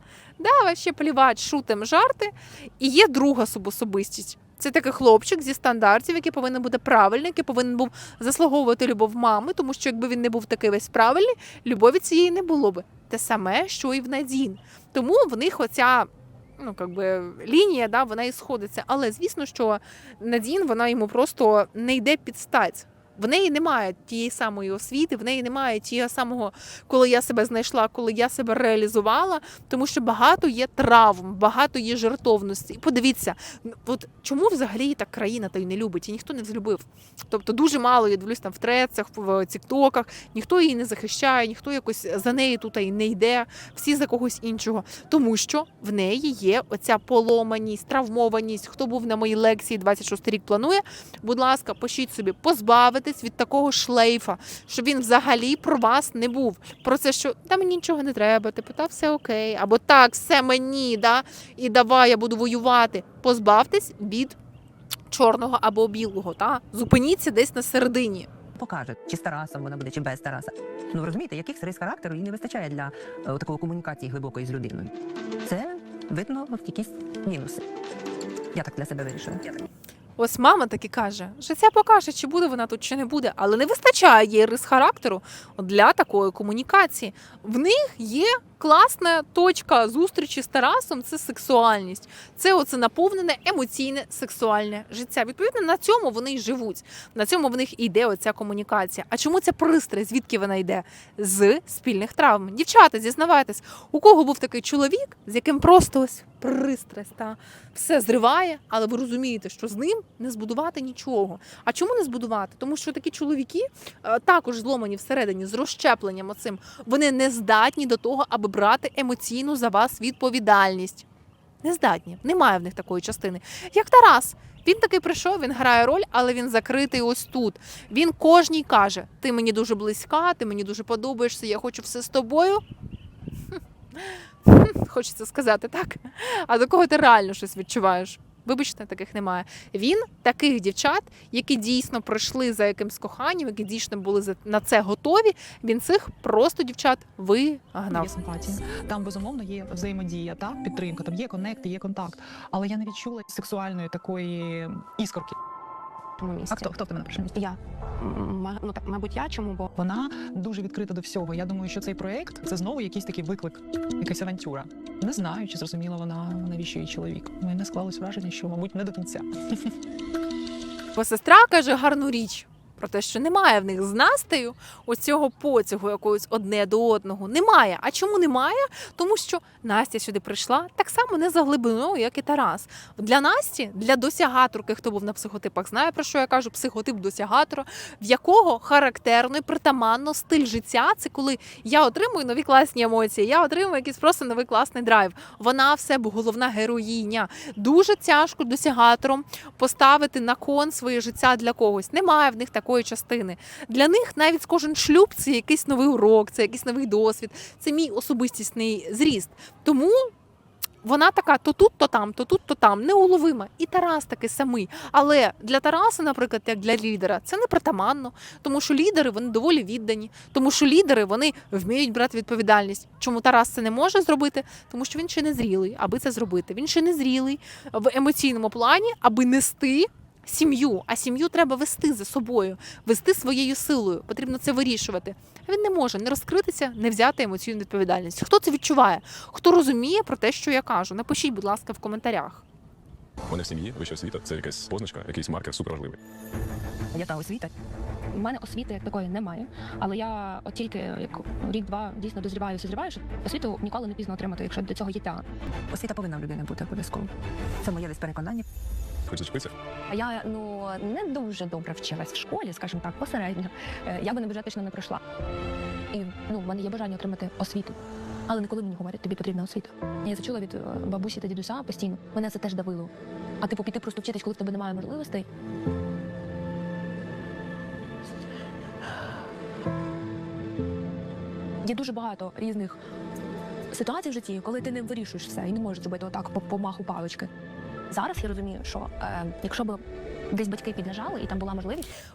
Да, вообще плівать, шутим жарти. І є друга субособистість. Це такий хлопчик зі стандартів, який повинен бути правильний, який повинен був заслуговувати любов мами, тому що якби він не був такий весь правильний, любові цієї не було би. Те саме, що і в Надін. Тому в них оця. Ну, как би, лінія, да, вона і сходиться. Але звісно, що Надін вона йому просто не йде під стать. В неї немає тієї самої освіти, в неї немає тієї самого, коли я себе знайшла, коли я себе реалізувала, тому що багато є травм, багато є жертовності. Подивіться, от чому взагалі так країна та й не любить, і ніхто не взлюбив. Тобто дуже мало я дивлюсь там в трецах, в тіктоках, ніхто її не захищає, ніхто якось за неї тут і не йде, всі за когось іншого. Тому що в неї є оця поломаність, травмованість. Хто був на моїй лекції 26 рік планує, будь ласка, пишіть собі, позбавитись від такого шлейфа, щоб він взагалі про вас не був. Про це, що та мені нічого не треба, типу, та все окей, або так, все мені, да, і давай я буду воювати. Позбавтесь від чорного або білого. Та зупиніться десь на середині. покаже, чи з Тарасом вона буде, чи без Тараса. Ну розумієте, яких рис характеру їй не вистачає для е, такої комунікації глибокої з людиною. Це видно от якісь мінуси. Я так для себе вирішила. Ось мама так і каже: життя покаже, чи буде вона тут, чи не буде, але не вистачає їй рис характеру для такої комунікації. В них є класна точка зустрічі з Тарасом це сексуальність. Це оце наповнене емоційне сексуальне життя. Відповідно, на цьому вони й живуть. На цьому в них і йде оця комунікація. А чому ця пристрасть? Звідки вона йде? З спільних травм. Дівчата, зізнавайтесь, у кого був такий чоловік, з яким просто ось пристрасть та все зриває, але ви розумієте, що з ним не збудувати нічого. А чому не збудувати? Тому що такі чоловіки е, також зломані всередині з розщепленням оцим. Вони не здатні до того, аби брати емоційну за вас відповідальність. Не здатні, немає в них такої частини. Як Тарас. Він таки прийшов, він грає роль, але він закритий ось тут. Він кожній каже: ти мені дуже близька, ти мені дуже подобаєшся, я хочу все з тобою. Хочеться сказати так. А до кого ти реально щось відчуваєш? Вибачте, таких немає. Він таких дівчат, які дійсно пройшли за якимсь коханням, які дійсно були на це готові. Він цих просто дівчат Є вигнав. симпатія. Там безумовно є взаємодія, та підтримка, там є коннект, є контакт. Але я не відчула сексуальної такої іскорки. Тому місці. А хто хто в тебе на Я. місці? Я Ну так, мабуть, я чому? Бо Вона дуже відкрита до всього. Я думаю, що цей проект це знову якийсь такий виклик, якась авантюра. Не знаю, чи зрозуміла вона навіщо її чоловік. У мене склалось враження, що мабуть не до кінця. Бо сестра каже гарну річ про те, що немає в них з Настею ось цього потягу якогось одне до одного. Немає. А чому немає? Тому що Настя сюди прийшла так само не за глибиною, як і Тарас. Для Насті, для досягаторки, хто був на психотипах, знає про що я кажу, психотип досягатора, в якого характерно і притаманно стиль життя. Це коли я отримую нові класні емоції, я отримую якийсь просто новий класний драйв. Вона в себе головна героїня. Дуже тяжко досягатором поставити на кон своє життя для когось. Немає в них такої частини. Для них навіть кожен шлюб це якийсь новий урок, це якийсь новий досвід, це мій особистісний зріст. Тому вона така то тут, то там, то тут, то там, неуловима. І Тарас такий самий. Але для Тараса, наприклад, як для лідера, це не притаманно, тому що лідери вони доволі віддані, тому що лідери вони вміють брати відповідальність. Чому Тарас це не може зробити? Тому що він ще не зрілий, аби це зробити. Він ще не зрілий в емоційному плані, аби нести. Сім'ю, а сім'ю треба вести за собою, вести своєю силою. Потрібно це вирішувати. А він не може не розкритися, не взяти емоційну відповідальність. Хто це відчуває? Хто розуміє про те, що я кажу? Напишіть, будь ласка, в коментарях. У мене в сім'ї вища освіта це якась позначка, якийсь маркер суперважливий. Я та освіта. У мене освіти як такої немає, але я от тільки як рік-два дійсно дозріваю, созріваю, що освіту ніколи не пізно отримати, якщо до цього є тяга. Освіта повинна в людини бути обов'язково. Це моє десь переконання. Хоч зачепитися. А я ну не дуже добре вчилась в школі, скажімо так, посередньо. Е, Я би на бюджет точно не пройшла. І ну, в мене є бажання отримати освіту. Але ніколи мені говорять, тобі потрібна освіта. Я це чула від е, бабусі та дідуся постійно. Мене це теж давило. А типу піти просто вчитись, коли в тебе немає можливостей. Є дуже багато різних ситуацій в житті, коли ти не вирішуєш все і не можеш зробити отак по, по маху палички. Зараз я розумію, що е, якщо б десь батьки піднажали і там була можливість,